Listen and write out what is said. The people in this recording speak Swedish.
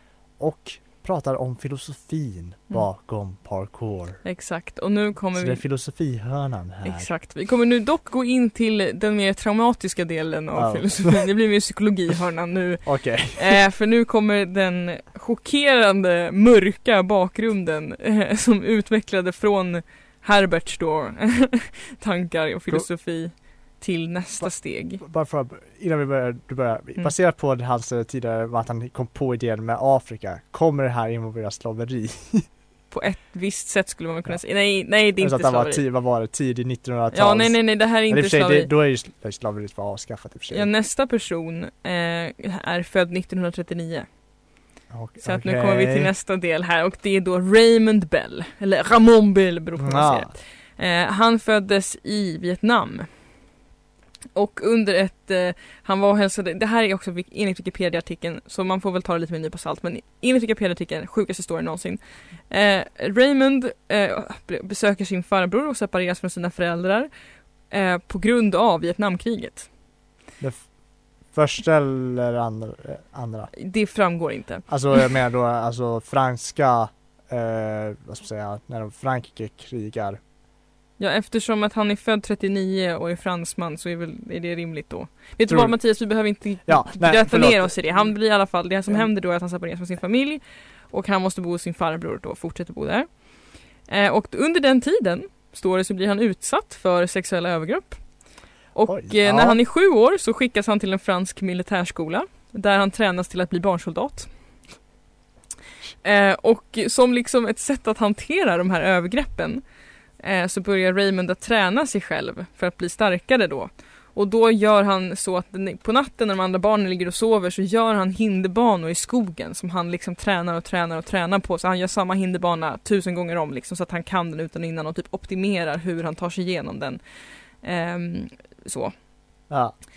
och pratar om filosofin bakom parkour. Exakt, och nu kommer Så det är vi filosofihörnan här. Exakt, vi kommer nu dock gå in till den mer traumatiska delen av Ja. filosofin. Det blir mer psykologihörnan nu. Okej. Eh, för nu kommer den chockerande mörka bakgrunden eh, som utvecklade från Herberts då tankar och filosofi till nästa steg. Bara för att, innan vi börjar, du börjar Mm. baserat på det hans tidigare, att han kom på idén med Afrika, kommer det här involvera slaveri? På ett visst sätt skulle man kunna säga. Nej, nej det är inte att han var, slaveri. ti- vad var det, tidig 1900-tal? Ja, nej, nej, nej, det här är inte sig, slaveri. det, då är ju sl- slaveriet var avskaffat i och för sig. Ja, nästa person eh, är född 1939. Och- Så att nu kommer vi till nästa del här och det är då Raymond Bell, eller Ramon Bell beror på hur man Ja. säger det. Eh, han föddes i Vietnam. Och under ett, eh, han var och hälsade, det här är också enligt Wikipedia-artikeln, så man får väl ta det lite med en nypa salt, men enligt Wikipedia-artikeln, sjukaste storyn någonsin. Eh, Raymond eh, be- besöker sin farbror och separeras från sina föräldrar eh, på grund av Vietnamkriget. Det första eller andra? eh, andra? Det framgår inte. Alltså jag menar då alltså franska, eh, vad ska man säga, när de Frankrike krigar Ja, eftersom att han är född 39 och är fransman så är, väl, är det rimligt då. Vet du vad? Mattias, vi behöver inte Ja, gröta ner oss i det. Han blir i alla fall, det som Mm. händer då är att han separeras från sin familj och han måste bo hos sin farbror då, fortsätter bo där. Eh, och under den tiden, står det, så blir han utsatt för sexuella övergrepp. Och Oj, eh, när ja. han är sju år så skickas han till en fransk militärskola där han tränas till att bli barnsoldat. Eh, och som liksom ett sätt att hantera de här övergreppen så börjar Raymond att träna sig själv för att bli starkare då. Och då gör han så att på natten när de andra barnen ligger och sover så gör han hinderbanor i skogen som han liksom tränar och tränar och tränar på. Så han gör samma hinderbana tusen gånger om liksom så att han kan den utan och innan och typ optimerar hur han tar sig igenom den. Ehm, så. Ja.